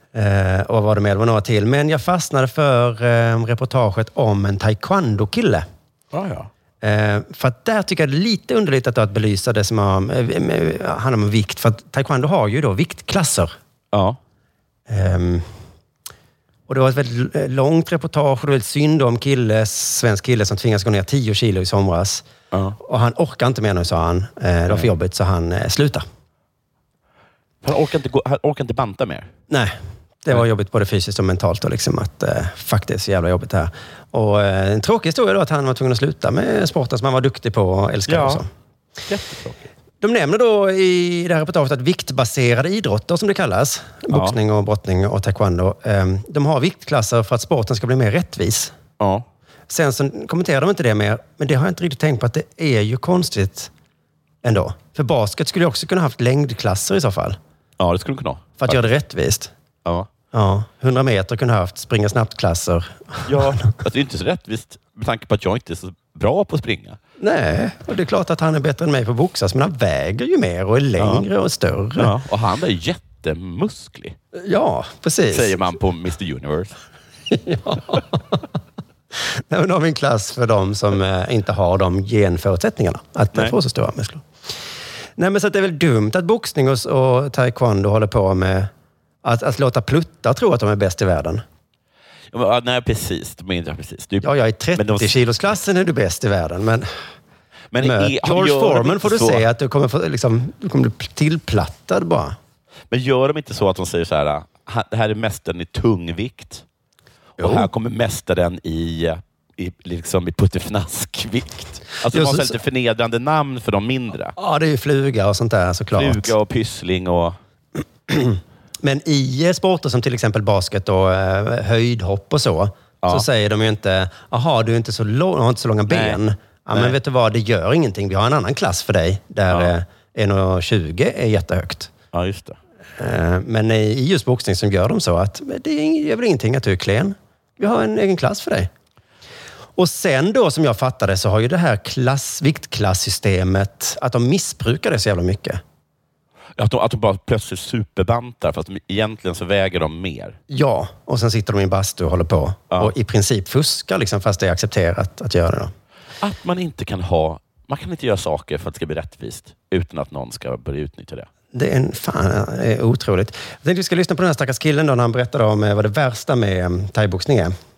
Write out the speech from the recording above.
Eh, och var det med, det var några till. Men jag fastnade för eh, reportaget om en taekwondo-kille. Ah, ja. Eh, för att där tycker jag det är lite underligt att, att belysa det som har, eh, handlar om vikt. För att taekwondo har ju då viktklasser. Ja. Um, Ehm, Och det var ett väldigt l- långt reportage och det var väldigt synd om kille, svensk kille som tvingas gå ner 10 kilo i somras. Och han orkar inte mer nu, sa han. Eh, Det var för jobbigt, så han eh, slutar. Han orkar inte, gå, han orkar inte banta mer. Nej, det var jobbigt både fysiskt och mentalt. Och liksom att, eh, fuck, det är så jävla jobbigt det här. Och, eh, en tråkig historia då att han var tvungen att sluta med sporten som han var duktig på och älskade. Ja. Och så. De nämner då i det här reportaget att viktbaserade idrotter, som det kallas, boxning, och brottning och taekwondo, eh, de har viktklasser för att sporten ska bli mer rättvis. Ja. Sen så kommenterar de inte det mer, men det har jag inte riktigt tänkt på att det är ju konstigt ändå. För basket skulle ju också kunna haft längdklasser i så fall. Ja, det skulle de kunna ha. För att göra det rättvist. Ja. Ja, 100 meter kunde haft springa snabbt-klasser. Ja. Alltså, det är inte så rättvist med tanke på att jag inte är så bra på att springa. Nej, och det är klart att han är bättre än mig på att boxas, men han väger ju mer och är längre och större. Ja. Och han var ju jättemusklig, Ja, precis. säger man på Mr Universe. Nej, men då har vi en klass för de som eh, inte har de genförutsättningarna att eh, Nej. få så stora muskler. Nej, men så att det är väl dumt att boxning och, och taekwondo håller på med att, att låta pluttar tro att de är bäst i världen. Ja, men, ja, nej, precis. De är inte precis. Det är- Ja, jag är i Men de- 30-kilosklassen är du bäst i världen, men, Men möt är- George gör de Foreman inte får du så? se att du kommer, få, liksom, du kommer bli tillplattad bara. Men gör de inte så att de säger så här, "Ha- det här är mästaren i tungvikt Jo. och här kommer mästaren i, i, liksom i puttifnaskvikt. Alltså Ja, de har så- så här lite förnedrande namn för de mindre. Ja, det är ju fluga och sånt där såklart. Fluga och pyssling och... Men i eh, sporter som till exempel basket och eh, höjdhopp och så, så säger de ju inte, jaha, du är inte så lång, har inte så långa ben. Ja, men Nej. vet du vad, det gör ingenting. Vi har en annan klass för dig där Ja. eh, 1,20 är jättehögt. Ja, just det. Eh, Men i i just boxning så gör de så att "Men det är ing- gör väl ingenting att du är klen. Vi har en egen klass för dig. Och sen då, som jag fattade, så har ju det här klass, viktklassystemet, att de missbrukar det så jävla mycket. Att de, att de bara plötsligt superbantar fast de, egentligen så väger de mer. Ja, och sen sitter de i en bastu och håller på. Och i princip fuskar, liksom, fast det är accepterat att göra det. Då. Att man inte kan ha... Man kan inte göra saker för att det ska bli rättvist utan att någon ska börja utnyttja det. Det är en, fan, det är otroligt. Jag tänkte vi ska lyssna på den här stackars killen då, när han berättade om eh, vad det värsta med eh, thaiboxning är.